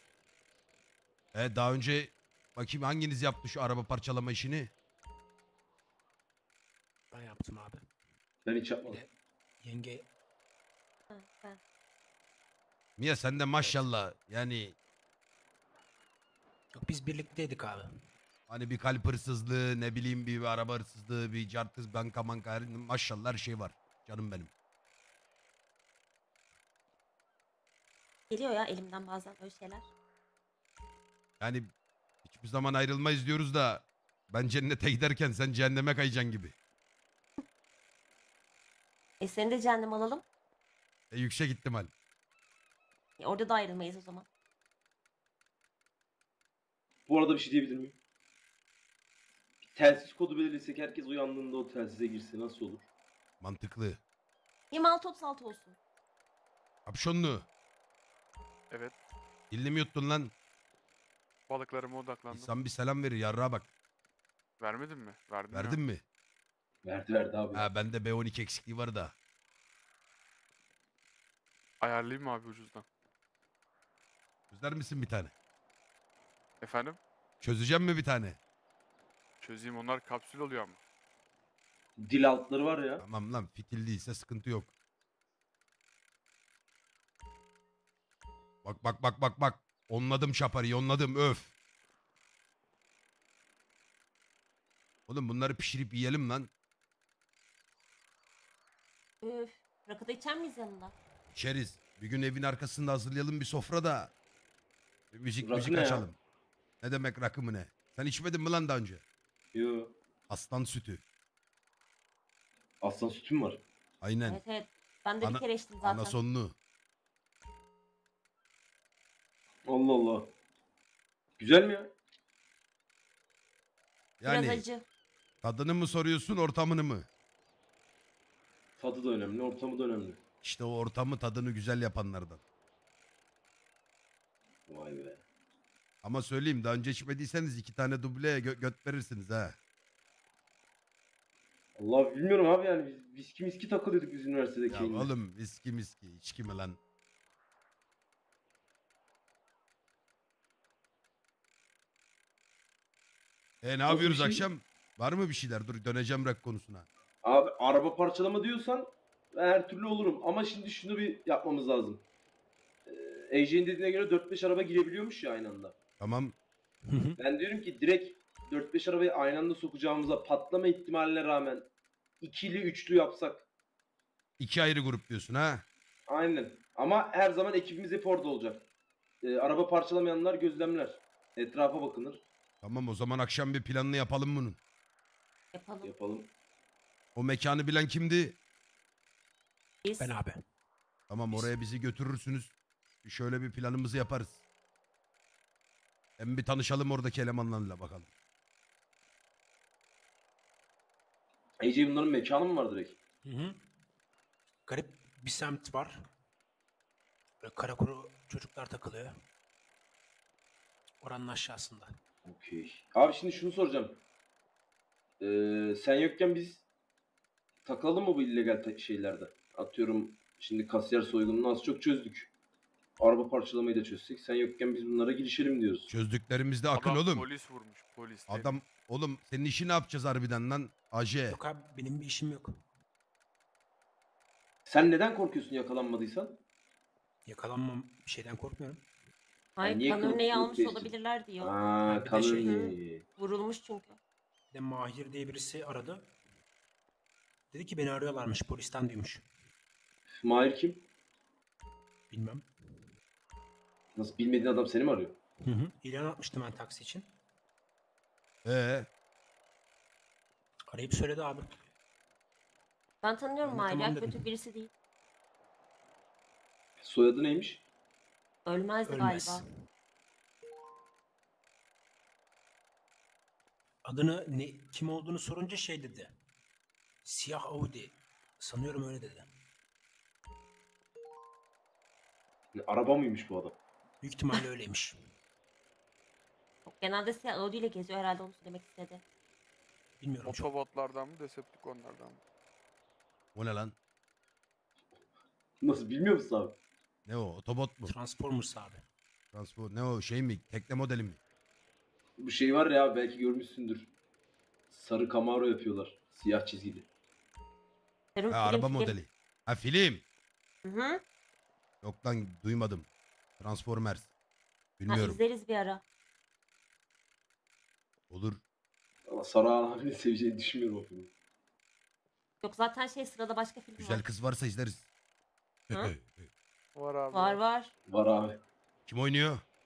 Evet daha önce bakayım hanginiz yaptı şu araba parçalama işini? Ben yaptım abi. Ben hiç yapmadım. Yenge ha, ben. Mia sen de maşallah yani yok biz birlikteydik abi. hani bir kalp hırsızlığı ne bileyim bir, araba hırsızlığı bir cartız banka manka her- maşallah her şey var. Canım benim. Geliyor ya elimden bazen öyle şeyler. Yani hiçbir zaman ayrılmayız diyoruz da ben cennete giderken sen cehenneme kayacaksın gibi. E seni de cehennem alalım. E, yüksek ihtimal. E, orada da ayrılmayız o zaman. Bu arada bir şey diyebilir miyim? Bir telsiz kodu belirlesek herkes uyandığında o telsize girse nasıl olur? Mantıklı. 26-36 olsun. Kapşonlu. Evet. Dilini mi yuttun lan? Balıklarıma odaklandım. İnsan bir selam verir yarrağa bak. Vermedin mi? Verdim ya. Verdin mi? Verdi verdi abi. Ha bende B12 eksikliği var da. Ayarlayayım mı abi ucuzdan? Çözer misin bir tane? Efendim? Çözeceğim mi bir tane? Çözeyim onlar kapsül oluyor ama. Dil altları var ya. Tamam lan fitil değilse sıkıntı yok. Bak bak bak bak bak. Onladım şaparıyı onladım öf. Oğlum bunları pişirip yiyelim lan. Üf. Rakıda içer miyiz yanında? İçeriz. Bir gün evin arkasında hazırlayalım bir sofra da. Bir müzik Rakı müzik ne ya? açalım. Ne demek rakı mı ne? Sen içmedin mi lan daha önce? Yo. Aslan sütü. Aslan sütüm var. Aynen. Evet evet. Ben de Ana- bir kere içtim zaten. Anasonlu. Allah Allah. Güzel mi ya? Biraz Yani acı. tadını mı soruyorsun ortamını mı? Tadı da önemli, ortamı da önemli. İşte o ortamı tadını güzel yapanlardan. Vay be. Ama söyleyeyim daha önce içmediyseniz iki tane duble gö- göt verirsiniz ha. Allah bilmiyorum abi yani biz viski miski takılıyorduk biz üniversitedeki. Ya yayında. oğlum viski miski içki mi lan? E ne yapıyoruz şey? akşam? Var mı bir şeyler? Dur döneceğim rak konusuna. Abi araba parçalama diyorsan ben her türlü olurum. Ama şimdi şunu bir yapmamız lazım. Ee, dediğine göre 4-5 araba girebiliyormuş ya aynı anda. Tamam. Ben diyorum ki direkt 4-5 arabayı aynı anda sokacağımıza patlama ihtimaline rağmen ikili üçlü yapsak. İki ayrı grup diyorsun ha? Aynen. Ama her zaman ekibimiz hep orada olacak. Ee, araba parçalamayanlar gözlemler. Etrafa bakınır. Tamam o zaman akşam bir planını yapalım bunun. Yapalım. Yapalım. O mekanı bilen kimdi? Biz. Ben abi. Tamam oraya bizi götürürsünüz. Bir Şöyle bir planımızı yaparız. Hem bir tanışalım oradaki elemanlarla bakalım. AJ bunların mekanı mı var direkt? Hı hı. Garip bir semt var. Böyle kara kuru çocuklar takılıyor. Oranın aşağısında. Okey. Abi şimdi şunu soracağım. Ee, sen yokken biz takılalım mı bu illegal şeylerde? Atıyorum şimdi kasiyer soygununu az çok çözdük. Araba parçalamayı da çözsek. Sen yokken biz bunlara girişelim diyoruz. Çözdüklerimizde akıl Adam oğlum. polis vurmuş polis. değil. Adam oğlum senin işi ne yapacağız harbiden lan? AJ. Yok abi benim bir işim yok. Sen neden korkuyorsun yakalanmadıysan? Yakalanmam bir şeyden korkmuyorum. Hayır niye kan kılık örneği kılık almış değişti? olabilirler diyor. Aa, bir de kan şey-. Vurulmuş çünkü. Bir de Mahir diye birisi aradı. Dedi ki beni arıyorlarmış polisten duymuş. Mahir kim? Bilmem. Nasıl bilmediğin adam seni mi arıyor? Hı hı. İlan atmıştım ben taksi için. Ee, Arayıp söyledi abi. Ben tanıyorum Ben de Mahir. tamam dedim. Kötü birisi değil. Soyadı neymiş? Ölmezdi Ölmez. galiba. Adını ne kim olduğunu sorunca şey dedi. Siyah Audi. Sanıyorum öyle dedi. Ne, Araba mıymış bu adam? Büyük ihtimalle öyleymiş. Genelde siyah Audi ile geziyor herhalde onu söylemek istedi. Bilmiyorum çok. Otobotlardan mı Decepticonlardan mı? o ne lan? Nasıl bilmiyor musun abi? Ne o? Otobot mu? Transformers abi. Transport ne o? Şey mi? Tekne modeli mi? Bu şey var ya belki görmüşsündür. Sarı Camaro yapıyorlar. Siyah çizgili. Ha, araba film. modeli. Ha film. Hı hı. Yok lan duymadım. Transformers. Ha, Bilmiyorum. izleriz bir ara. Olur. Ama Saruhan abinin seveceğini düşünmüyorum o filmi. Yok zaten şey sırada başka film Güzel var. kız varsa izleriz. Hı? Var abi. Var var. Var abi. Kim oynuyor?